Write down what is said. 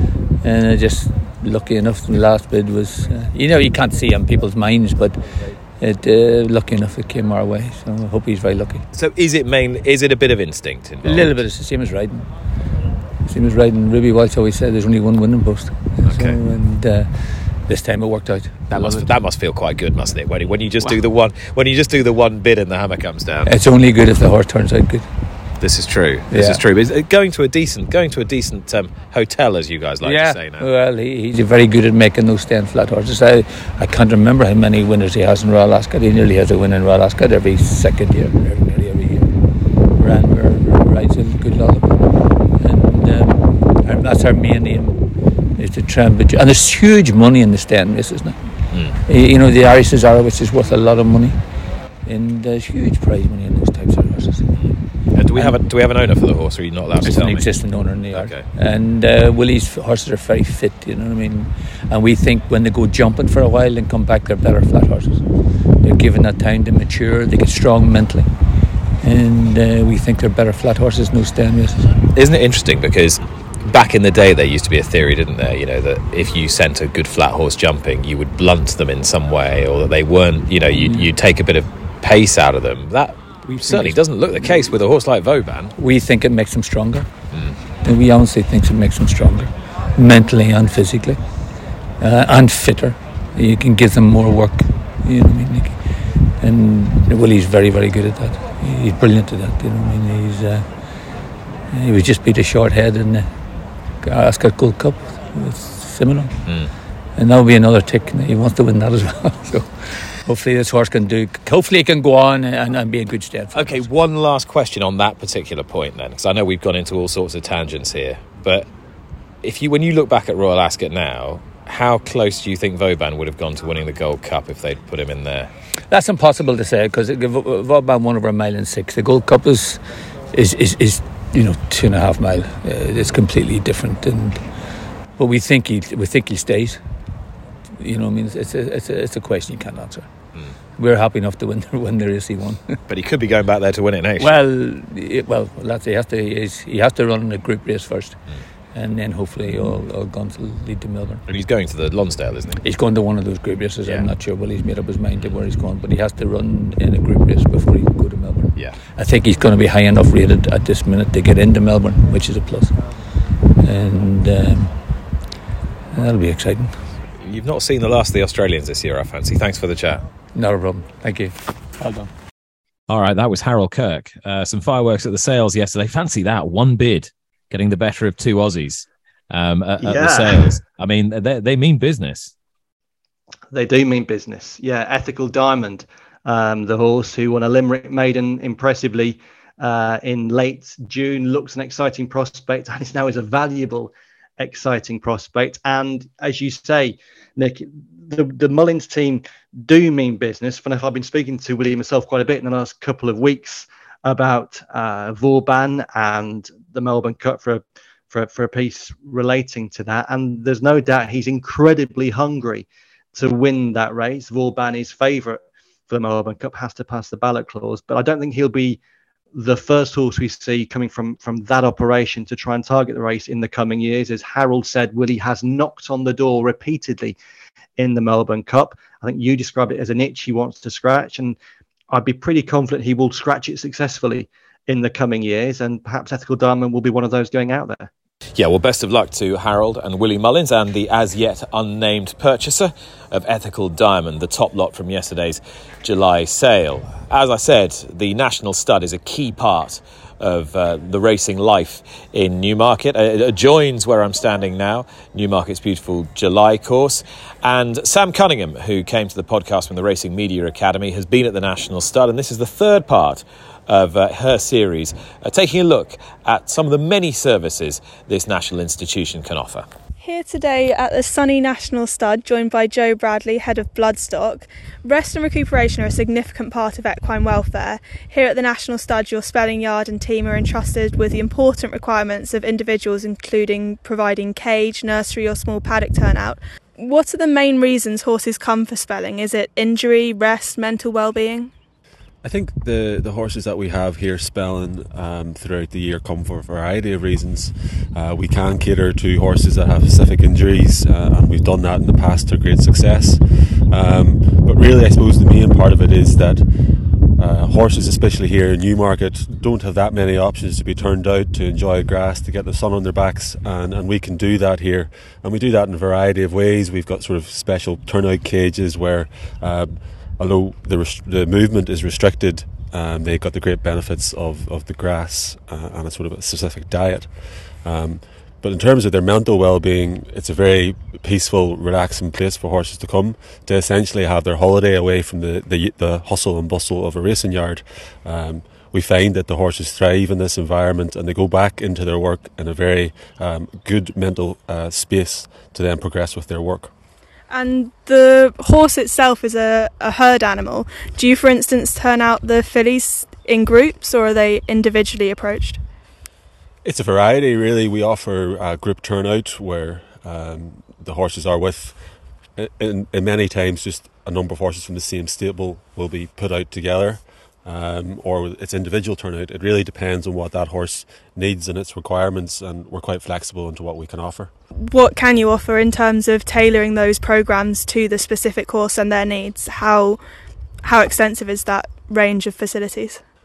and I just lucky enough the last bid was uh, you know you can't see on people's minds, but it, uh, lucky enough it came our way. So I hope he's very lucky. So is it main? Is it a bit of instinct involved? A little bit. It's the same as riding. Same as riding. Ruby Walsh always said there's only one winning post. Okay. So, and uh, this time it worked out. That must that must feel quite good, mustn't it? When, when you just wow. do the one when you just do the one bid and the hammer comes down. It's only good if the horse turns out good. This is true. This yeah. is true. But going to a decent, going to a decent um, hotel, as you guys like yeah. to say now. Well, he, he's very good at making those stand flat horses. I, I can't remember how many winners he has in Royal Ascot. He nearly has a win in Royal Ascot every second year, nearly every year. Ran rides a good lollop, and, um, and that's our main aim is to try and. And there's huge money in the stand races now. Mm. You know, the Irish Cesaro, which is worth a lot of money, and there's huge prize money in those types of horses do we have a do we have an owner for the horse, or are you not allowed to tell an me? existing owner in the yard. Okay. And uh, Willie's horses are very fit. You know what I mean? And we think when they go jumping for a while and come back, they're better flat horses. They're given that time to mature. They get strong mentally, and uh, we think they're better flat horses, no stand. Isn't it interesting because? Back in the day, there used to be a theory, didn't there? You know that if you sent a good flat horse jumping, you would blunt them in some way, or that they weren't. You know, you you take a bit of pace out of them. That we certainly doesn't look the case with a horse like Vauban. We think it makes him stronger. Mm. And we honestly think it makes him stronger, mentally and physically, uh, and fitter. You can give them more work. You know what I mean? And Willie's very, very good at that. He's brilliant at that. You know what I mean? He's uh, He was just beat a short head in the Ascot Gold Cup with Simino. Mm. And that will be another tick. He wants to win that as well. So hopefully this horse can do. Hopefully he can go on and, and be a good stead. for Okay, us. one last question on that particular point then, because I know we've gone into all sorts of tangents here. But if you, when you look back at Royal Ascot now, how close do you think Vauban would have gone to winning the Gold Cup if they'd put him in there? That's impossible to say because Vauban won over a mile and six. The Gold Cup is is is, is you know two and a half mile. Uh, it's completely different, and but we think he we think he stays. You know, what I mean, it's a it's a it's a question you can't answer. We're happy enough to win win the race he won. But he could be going back there to win it next. well, it, well, that's he has to he's, he has to run a group race first, and then hopefully all all guns will lead to Melbourne. and he's going to the Lonsdale, isn't he? He's going to one of those group races. Yeah. I'm not sure. Well, he's made up his mind to where he's going, but he has to run in a group race before he can go to Melbourne. Yeah. I think he's going to be high enough rated at this minute to get into Melbourne, which is a plus, and, um, and that'll be exciting. You've not seen the last of the Australians this year, I fancy. Thanks for the chat. Not a problem. Thank you. Well done. All right, that was Harold Kirk. Uh, some fireworks at the sales yesterday. Fancy that. One bid getting the better of two Aussies um, at, at the sales. I mean, they, they mean business. They do mean business. Yeah, Ethical Diamond, um, the horse who won a Limerick Maiden impressively uh, in late June, looks an exciting prospect and is now is a valuable, exciting prospect. And as you say, Nick, the, the Mullins team do mean business. And I've been speaking to William myself quite a bit in the last couple of weeks about uh, and the Melbourne Cup for a, for, for a piece relating to that. And there's no doubt he's incredibly hungry to win that race. Vauban is favourite for the Melbourne Cup, has to pass the ballot clause, but I don't think he'll be the first horse we see coming from from that operation to try and target the race in the coming years. As Harold said, Willie has knocked on the door repeatedly in the Melbourne Cup. I think you described it as an itch he wants to scratch, and I'd be pretty confident he will scratch it successfully in the coming years, and perhaps Ethical Diamond will be one of those going out there. Yeah, well, best of luck to Harold and Willie Mullins and the as yet unnamed purchaser of Ethical Diamond, the top lot from yesterday's July sale. As I said, the National Stud is a key part of uh, the racing life in Newmarket. Uh, It adjoins where I'm standing now, Newmarket's beautiful July course. And Sam Cunningham, who came to the podcast from the Racing Media Academy, has been at the National Stud, and this is the third part of uh, her series, uh, taking a look at some of the many services this national institution can offer. Here today at the Sunny National Stud, joined by Joe Bradley, head of Bloodstock. Rest and recuperation are a significant part of equine welfare. Here at the National Stud, your spelling yard and team are entrusted with the important requirements of individuals, including providing cage, nursery, or small paddock turnout. What are the main reasons horses come for spelling? Is it injury, rest, mental well-being? I think the, the horses that we have here spelling um, throughout the year come for a variety of reasons. Uh, we can cater to horses that have specific injuries, uh, and we've done that in the past to great success. Um, but really, I suppose the main part of it is that uh, horses, especially here in Newmarket, don't have that many options to be turned out to enjoy grass, to get the sun on their backs, and, and we can do that here. And we do that in a variety of ways. We've got sort of special turnout cages where um, although the, res- the movement is restricted, um, they've got the great benefits of, of the grass uh, and a sort of a specific diet. Um, but in terms of their mental well-being, it's a very peaceful, relaxing place for horses to come to essentially have their holiday away from the, the, the hustle and bustle of a racing yard. Um, we find that the horses thrive in this environment and they go back into their work in a very um, good mental uh, space to then progress with their work. And the horse itself is a, a herd animal. Do you, for instance, turn out the fillies in groups or are they individually approached? It's a variety, really. We offer a group turnout where um, the horses are with, in, in many times, just a number of horses from the same stable will be put out together, um, or it's individual turnout. It really depends on what that horse needs and its requirements, and we're quite flexible into what we can offer. What can you offer in terms of tailoring those programs to the specific horse and their needs? How how extensive is that range of facilities?